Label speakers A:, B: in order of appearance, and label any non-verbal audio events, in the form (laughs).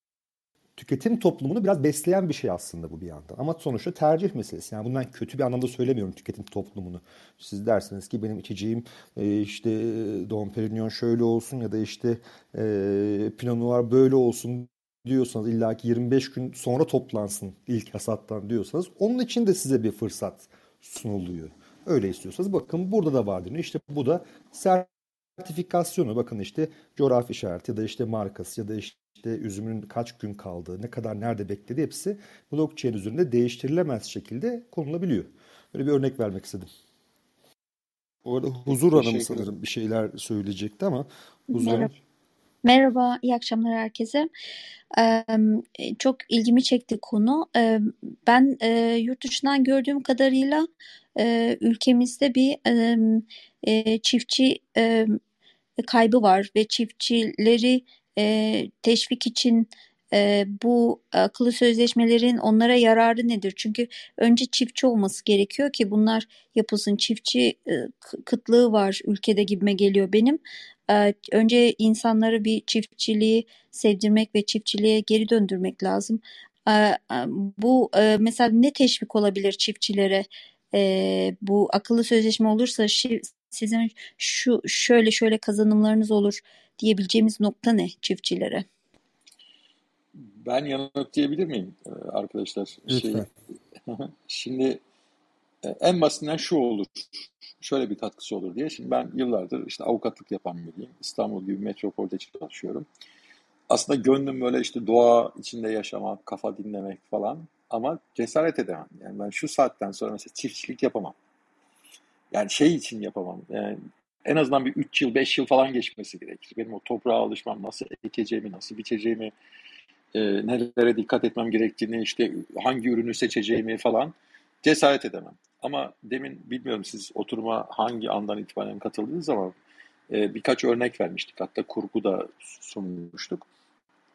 A: tüketim toplumunu biraz besleyen bir şey aslında bu bir yandan. Ama sonuçta tercih meselesi. Yani bundan kötü bir anlamda söylemiyorum tüketim toplumunu. Siz dersiniz ki benim içeceğim e, işte Dom Perignon şöyle olsun ya da işte e, Pinot Noir böyle olsun diyorsanız illaki 25 gün sonra toplansın ilk hasattan diyorsanız onun için de size bir fırsat sunuluyor. Öyle istiyorsanız bakın burada da var deniyor. İşte bu da sertifikasyonu bakın işte coğrafi işareti ya da işte markası ya da işte üzümün kaç gün kaldığı, ne kadar nerede beklediği hepsi blockchain üzerinde değiştirilemez şekilde konulabiliyor. Böyle bir örnek vermek istedim. Bu arada Huzur Hanım sanırım bir şeyler söyleyecekti ama Huzur
B: Merhaba. Merhaba, iyi akşamlar herkese. Ee, çok ilgimi çekti konu. Ee, ben e, yurt dışından gördüğüm kadarıyla e, ülkemizde bir e, çiftçi e, kaybı var ve çiftçileri e, teşvik için e, bu akıllı sözleşmelerin onlara yararı nedir? Çünkü önce çiftçi olması gerekiyor ki bunlar yapılsın. Çiftçi e, kıtlığı var ülkede gibime geliyor benim. E, önce insanları bir çiftçiliği sevdirmek ve çiftçiliğe geri döndürmek lazım. E, bu e, mesela ne teşvik olabilir çiftçilere? E, bu akıllı sözleşme olursa sizin şu şöyle şöyle kazanımlarınız olur diyebileceğimiz nokta ne çiftçilere?
C: Ben yanıtlayabilir miyim arkadaşlar? Şey, (laughs) şimdi e, en basitinden şu olur. Şöyle bir katkısı olur diye. Şimdi ben yıllardır işte avukatlık yapan biriyim. İstanbul gibi metropolde çalışıyorum. Aslında gönlüm böyle işte doğa içinde yaşamak, kafa dinlemek falan. Ama cesaret edemem. Yani ben şu saatten sonra mesela çiftçilik yapamam. Yani şey için yapamam. Yani en azından bir 3 yıl, 5 yıl falan geçmesi gerekir. Benim o toprağa alışmam, nasıl ekeceğimi, nasıl biçeceğimi, e, nelere dikkat etmem gerektiğini, işte hangi ürünü seçeceğimi falan cesaret edemem. Ama demin bilmiyorum siz oturuma hangi andan itibaren katıldınız ama e, birkaç örnek vermiştik. Hatta kurgu da sunmuştuk.